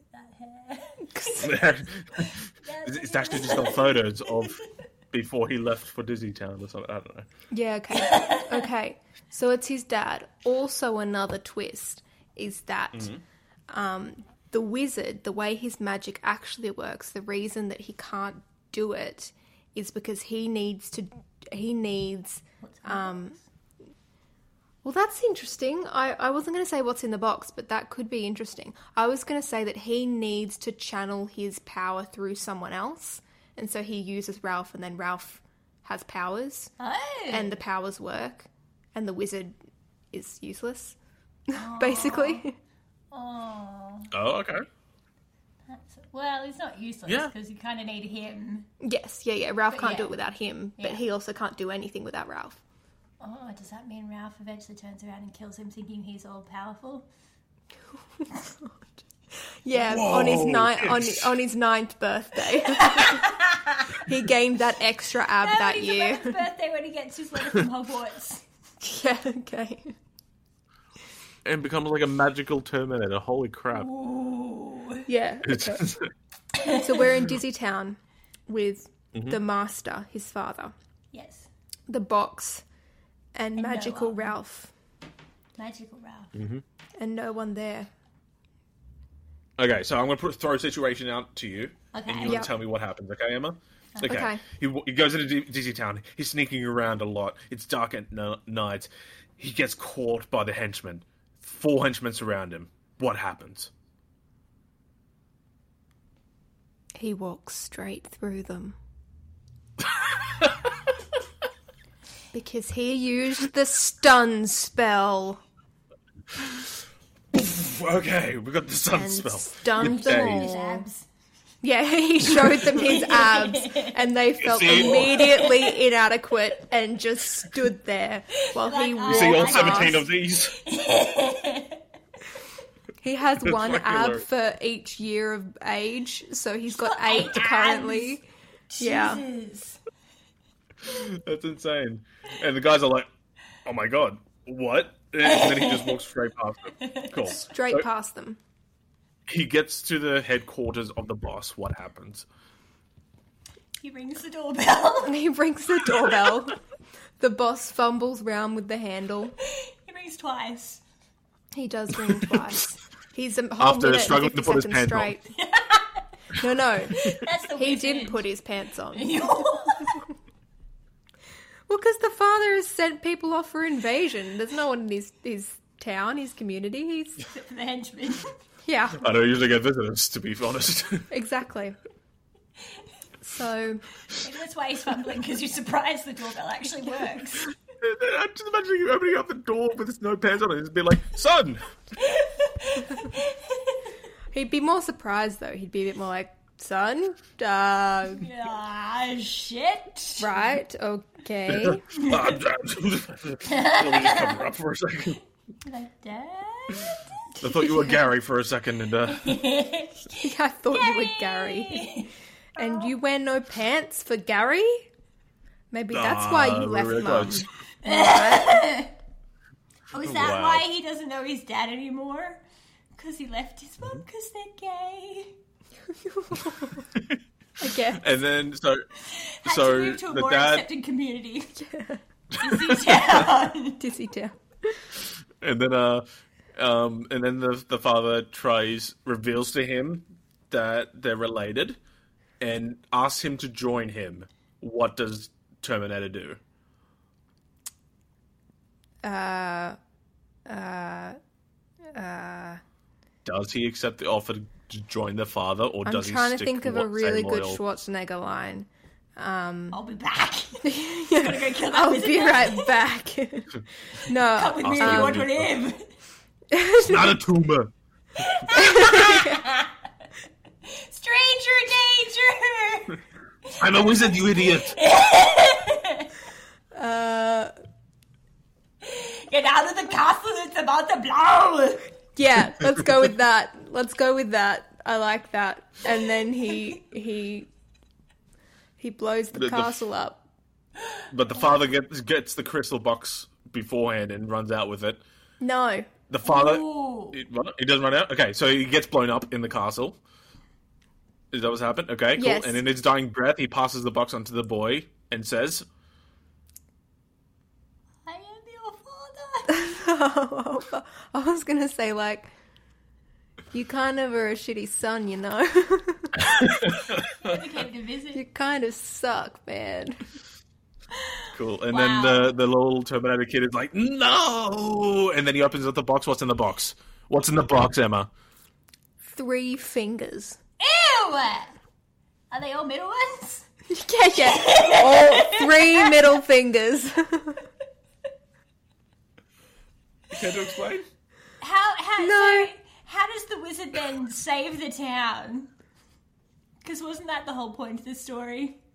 it's it's actually just got photos of before he left for Disney Town or something. I don't know. yeah, okay. Okay. So it's his dad. Also, another twist is that um, the wizard, the way his magic actually works, the reason that he can't do it is because he needs to. He needs. Um, well, that's interesting. I, I wasn't going to say what's in the box, but that could be interesting. I was going to say that he needs to channel his power through someone else. And so he uses Ralph, and then Ralph has powers, Oh. and the powers work, and the wizard is useless, basically. Aww. Oh, okay. That's, well, he's not useless Yeah. because you kind of need him. Yes, yeah, yeah. Ralph can't do yeah. it without him, but Yeah. he also can't do anything without Ralph. Oh, does that mean Ralph eventually turns around and kills him, thinking he's all powerful? Yeah, on his ninth on, on his ninth birthday, he gained that extra ab That that year. His birthday when he gets his letter from Hogwarts. yeah, okay. And becomes like a magical Terminator. Holy crap! Yeah. It's So we're in Dizzy Town with the master, his father, yes. the box, and, magical Noah. Ralph, Magical Ralph. and no one there. Okay, so I'm going to put, throw a situation out to you, Okay. and you want Yeah. to tell me what happens, okay, Emma? Okay. Okay. He, w- he goes into D- Dizzy Town. He's sneaking around a lot. It's dark at n- night. He gets caught by the henchmen. Four henchmen surround him. What happens? He walks straight through them. because he used the stun spell Okay, we got the sun and spell. stunned Yay. them all. Abs. Yeah, he showed them his abs and they felt see? immediately inadequate and just stood there while he Like, oh walked You See all past. 17 of these? He has one fucking ab hilarious. for each year of age, so he's got got eight eight abs. currently. Yeah. Jesus. That's insane. And the guys are like, oh my god, what? And then he just walks straight past them. Cool. Straight So- past them. He gets to the headquarters of the boss. What happens? He rings the doorbell. He rings the doorbell. the boss fumbles round with the handle. he rings twice. He does ring twice. He's a whole After minute and struggling to 50 put his seconds pants straight. No, no, That's the he wizard. did put his pants on. That's Well, because the father has sent people off for invasion. There's no one in his, his town, his community. He's the henchman. yeah, I don't usually get visitors, to be honest. exactly. So Maybe that's why he's fumbling because you're surprised the doorbell actually works. I'm just imagining you opening up the door with his no pants on and just be like, son! he'd be more surprised though. He'd be a bit more like, "Son, uh, Ah, shit. right? Okay." Let me just cover up for a second. Like, Dad? I thought you were Gary for a second, and uh, Yeah, I thought you were Gary, Oh. and you wear no pants for Gary. Maybe that's why uh, you we're left, really Mum. close. Oh, is that Wow. why he doesn't know his dad anymore? Because he left his mum because they're gay. Again, And then so Had So, to move to a the more dad- accepted community. Dizzy town. dizzy town. and then uh um and then the the father tries reveals to him that they're related and asks him to join him. What does Terminator do? Uh uh uh does he accept the offer to join the father or I'm does he trying to stick think of lo- a really stay good loyal? Schwarzenegger line. I'll be back. Yeah. Gotta go kill that I'll wizard be now. right back. no, With me if you Um, want with him. not a tumor Stranger danger. i'm a wizard you idiot Get out of the castle. It's about to blow. yeah, let's go with that. Let's go with that. I like that. And then he he he blows the, The- the- castle up. But the father gets gets the crystal box beforehand and runs out with it. No, The father Ooh. it, what? He doesn't run out. Okay, so he gets blown up in the castle. Is that what's happened? Okay, cool. Yes. And in his dying breath, he passes the box onto the boy and says, I am your father. I was gonna say like you kind of are a shitty son, you know. I came to you visit. kind of suck, man. "Cool." And Wow. then the the little Terminator kid is like, "No!" And then he opens up the box. What's in the box? What's in the box, Emma? Three fingers. Ew. Are they all middle ones? Yeah, yeah. All Oh, three middle fingers. Care to explain? How? How? No. So, how does the wizard then save the town? Because wasn't that the whole point of the story?